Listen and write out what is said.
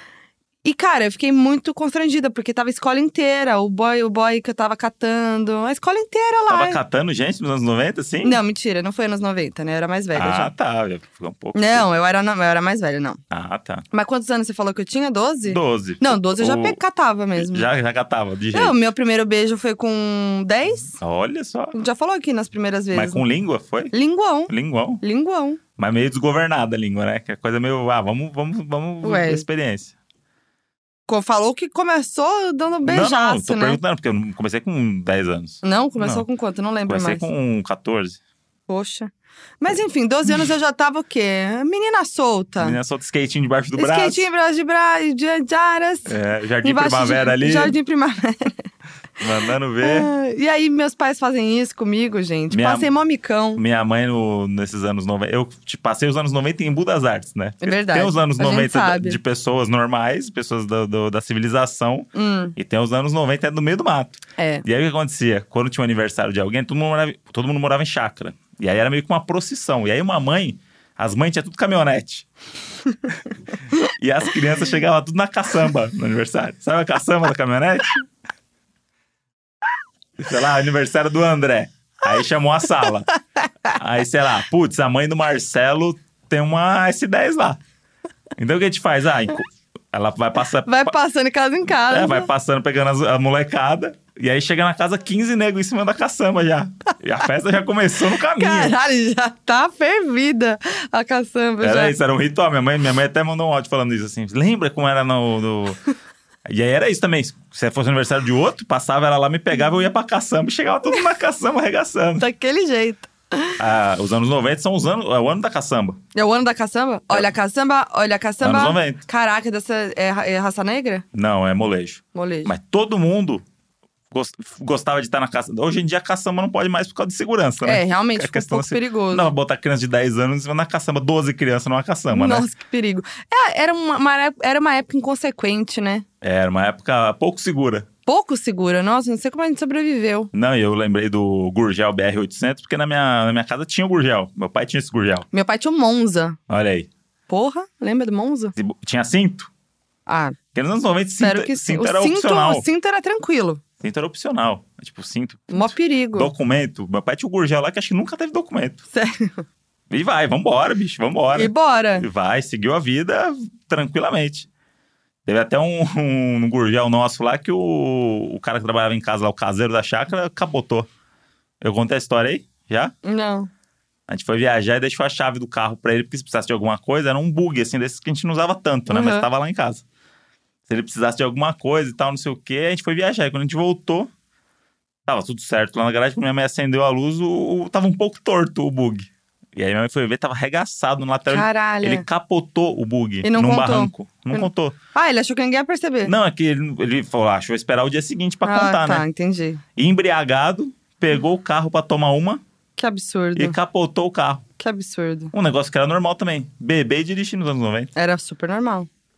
E, cara, eu fiquei muito constrangida, porque tava a escola inteira, o boy, o boy que eu tava catando, a escola inteira lá. Tava catando gente nos anos 90, assim? Não, mentira, não foi anos 90, né? Eu era mais velha Ah, já. tá. já Ficou um pouco. Não, eu era, não, eu era mais velha, não. Ah, tá. Mas quantos anos você falou que eu tinha? 12? 12. Não, 12 eu já O- pe- catava mesmo. Já, já catava, de jeito. Não, meu primeiro beijo foi com 10? Olha só. Já falou aqui nas primeiras vezes. Mas com língua, foi? Linguão. Linguão. Linguão. Mas meio desgovernada a língua, né? Que é coisa meio. Ah, vamos, vamos, vamos Ué. ver experiência. Co- Falou que começou dando não, não, beijaço, tô né? perguntando, porque eu não- comecei com 10 anos. Não, começou Não. com quanto? Eu Não lembro Comecei mais. com 14. Poxa. Mas enfim, 12 anos eu já tava o quê? Menina solta. Menina solta skatinho debaixo do braço. Tá. Skatinho, braço de braço, de de aras. É, jardim Embaixo de- primavera ali, Jardim primavera. mandando ver. Ah, E aí, meus pais fazem isso comigo, gente. Minha- Passei mó micão. Minha mãe, no- nesses anos 90. Eu te passei os anos 90 em Embu das Artes, né? É verdade, Tem os anos a gente 90 sabe. de, de pessoas normais, pessoas do- do- da civilização, Hum, e tem os anos 90 no meio do mato. é. E aí o que acontecia? Quando tinha um aniversário de alguém, todo mundo morava, todo mundo morava em chácara. E aí era meio que uma procissão. E aí uma mãe, as mães tinham tudo caminhonete. e as crianças chegavam tudo na caçamba no aniversário. Sabe a caçamba da caminhonete? Sei lá, aniversário do André. Aí chamou a sala. Aí, sei lá, putz, a mãe do Marcelo tem uma S10 lá. Então o que a gente faz? Ah, enco- ela vai passar. Vai passando casa em casa. É, vai passando, pegando as- a molecada. E aí chega na casa 15 negros em cima da caçamba já. E a festa já começou no caminho. Caralho, já tá fervida a caçamba. Era já. isso, era um ritual. Minha mãe, minha mãe até mandou um áudio falando isso assim. Lembra como era no. no- E aí era isso também. Se fosse aniversário de outro, passava ela lá, me pegava, eu ia pra caçamba e chegava todo mundo na caçamba arregaçando. Daquele jeito. Ah, os anos 90 são os anos, é o ano da caçamba. É o ano da caçamba? Olha a caçamba, olha a caçamba. Anos 90. Caraca, dessa é, ra- é raça negra? Não, é molejo. Molejo. Mas todo mundo gos- gostava de estar na caçamba. Hoje em dia a caçamba não pode mais por causa de segurança, né? é, realmente, a ficou um questão pouco assim, perigoso. Não, botar criança de 10 anos em cima na caçamba, 12 crianças numa caçamba, né? Nossa, que perigo. É, era, uma, uma ép- era uma época inconsequente, né? É, Era uma época pouco segura. Pouco segura. Nossa, não sei como a gente sobreviveu. Não, e eu lembrei do Gurgel BR-800, porque na minha, na minha casa tinha o Gurgel. Meu pai tinha esse Gurgel. Meu pai tinha um Monza. Olha aí. Porra, lembra do Monza? Se bo- Tinha cinto? Ah, Porque nos anos 90 espero cinto, que sim. cinto O era cinto, opcional. o cinto era tranquilo. Cinto era opcional. É Tipo, cinto. Mó perigo. Documento. Meu pai tinha o Gurgel lá que acho que nunca teve documento. Sério. E vai, vambora, bicho, vambora. E bora. E vai, seguiu a vida tranquilamente. Teve até um, um, gurgel nosso lá que o, o cara que trabalhava em casa lá, o caseiro da chácara, capotou. Eu contei a história aí? Já? Não. A gente foi viajar e deixou a chave do carro pra ele, porque se precisasse de alguma coisa, era um bug, assim, desses que a gente não usava tanto, né? Mas Uhum. tava lá em casa. Se ele precisasse de alguma coisa e tal, não sei o quê, a gente foi viajar. E quando a gente voltou, tava tudo certo lá na garagem. Quando minha mãe acendeu a luz, o, o- tava um pouco torto o bug. E aí minha mãe foi ver, tava arregaçado no lateral. Caralho. Então, Ele capotou o bug E É. não num contou. barranco. Não E- contou. Ah, ele achou que ninguém ia perceber. Não, é que ele, ele falou, ah, deixa eu esperar o dia seguinte pra ah, contar, tá, né? entendi. E embriagado, pegou o carro pra tomar uma Que absurdo. e capotou o carro. Que absurdo. Um negócio que era normal também. Beber e dirigir nos anos 90. Era super normal.